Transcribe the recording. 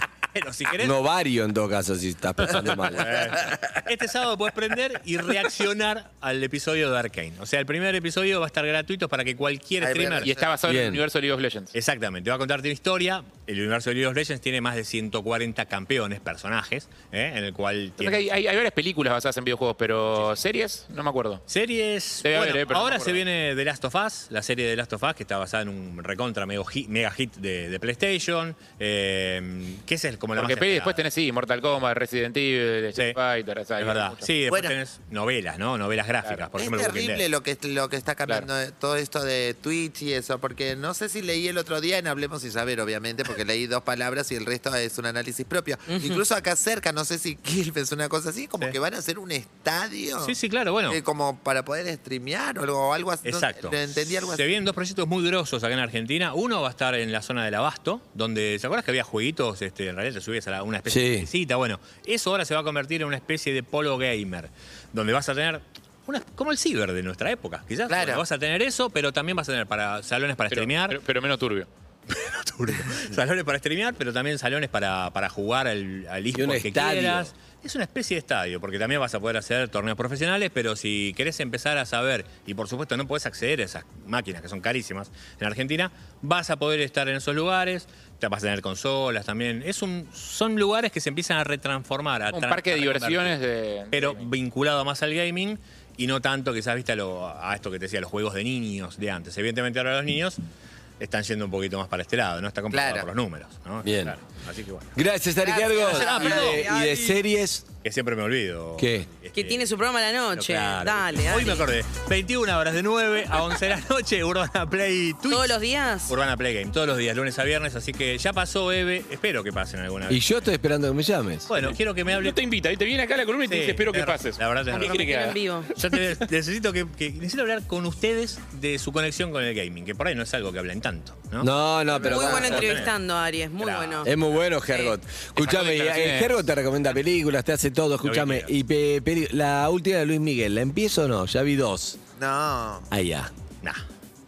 Pero si querés, No vario en todo caso, si estás pensando mal. este sábado podés prender y reaccionar al episodio de Arkane. O sea, el primer episodio va a estar gratuito para que cualquier Ahí streamer. verás. Y está basado en Bien. el universo de League of Legends. Exactamente, te va a contarte una historia el universo de League of Legends tiene más de 140 campeones, personajes, ¿eh? en el cual Pasa tiene que Hay, hay- hay varias películas basadas en videojuegos, pero series, no me acuerdo. series. Debe bueno, haber, eh, pero no me ahora se acuerdo. viene The Last of Us, la serie de Last of Us, que está basada en un recontra mega hit, mega hit de, de PlayStation. eh, que ese es como la Porque más pe- esperada. después tenés, sí, Mortal Kombat, Resident Evil, Street Fighter, o sea, es hay verdad. mucho. Sí, después Bueno. tenés novelas, ¿no? Novelas gráficas. Por Es ejemplo, Walking terrible Dead. lo que, lo que está cambiando eh, todo esto de Twitch y eso, porque no sé si leí el otro día en Hablemos y Saber, obviamente, porque leí dos palabras y el resto es un análisis propio. Incluso acá cerca, no sé si Kilp es una cosa así, como Sí. que van a hacer un estadio. Sí, sí, claro, bueno. eh, como para poder streamear o algo, algo así. No- Exacto. no entendí algo Se así. vienen dos proyectos muy grosos acá en Argentina. Uno va a estar en la zona del Abasto, donde, ¿se acuerdas que había jueguitos? Este, en realidad te subías a la- una especie Sí. de cita. Bueno, eso ahora se va a convertir en una especie de polo gamer, donde vas a tener. una- como el ciber de nuestra época, quizás. Claro. Bueno, vas a tener eso, pero también vas a tener para salones para Pero, streamear. pero- pero menos turbio. salones para streamear, pero también salones para, para jugar al, al un eSport que estadio. quieras. Es una especie de estadio, porque también vas a poder hacer torneos profesionales, pero si querés empezar a saber, y por supuesto no podés acceder a esas máquinas que son carísimas en Argentina, vas a poder estar en esos lugares, te vas a tener consolas también. Es un, son lugares que se empiezan a retransformar. A Un tra- parque de a reconvertir diversiones de. pero de- vinculado más al gaming y no tanto quizás viste a, lo- a esto que te decía, los juegos de niños de antes. Evidentemente ahora los niños están yendo un poquito más para este lado, ¿no? Está comprobado Claro. por los números, ¿no? Bien. Claro. Así que bueno. Gracias, Ari Gracias. Cargos. Ah, Y de- perdón. y de series. Que siempre me olvido. ¿Qué? Este, Que tiene su programa a la pero noche. claro. Dale, dale. Hoy me acordé. 21 horas de 9 a 11 de la noche, Urbana Play Twitch. ¿Todos los días? Urbana Play Game, todos los días, lunes a viernes. Así que ya pasó, Eve. Espero que pasen alguna Y vez. yo estoy esperando que me llames. Bueno, quiero que me hable. No te invita, te viene acá a la columna y te Sí, dice, espero que tenés razón. pases. La verdad tenés ¿Qué razón. quiere que Quiero en haga? vivo. Ya te- necesito que, que- necesito hablar con ustedes de su conexión con el gaming, que por ahí no es algo que hablan tanto, ¿no? No, no, pero. Muy va. bueno entrevistando, Aries. Muy Claro. Em- bueno. Es muy bueno, Hergot. Escúchame, y, eh, declaraciones. Hergot te recomienda películas, te hace todo, escúchame. quiera. Y pe- peli- la última de Luis Miguel, ¿la empiezo o no? Ya vi dos. No. Allá. Nah.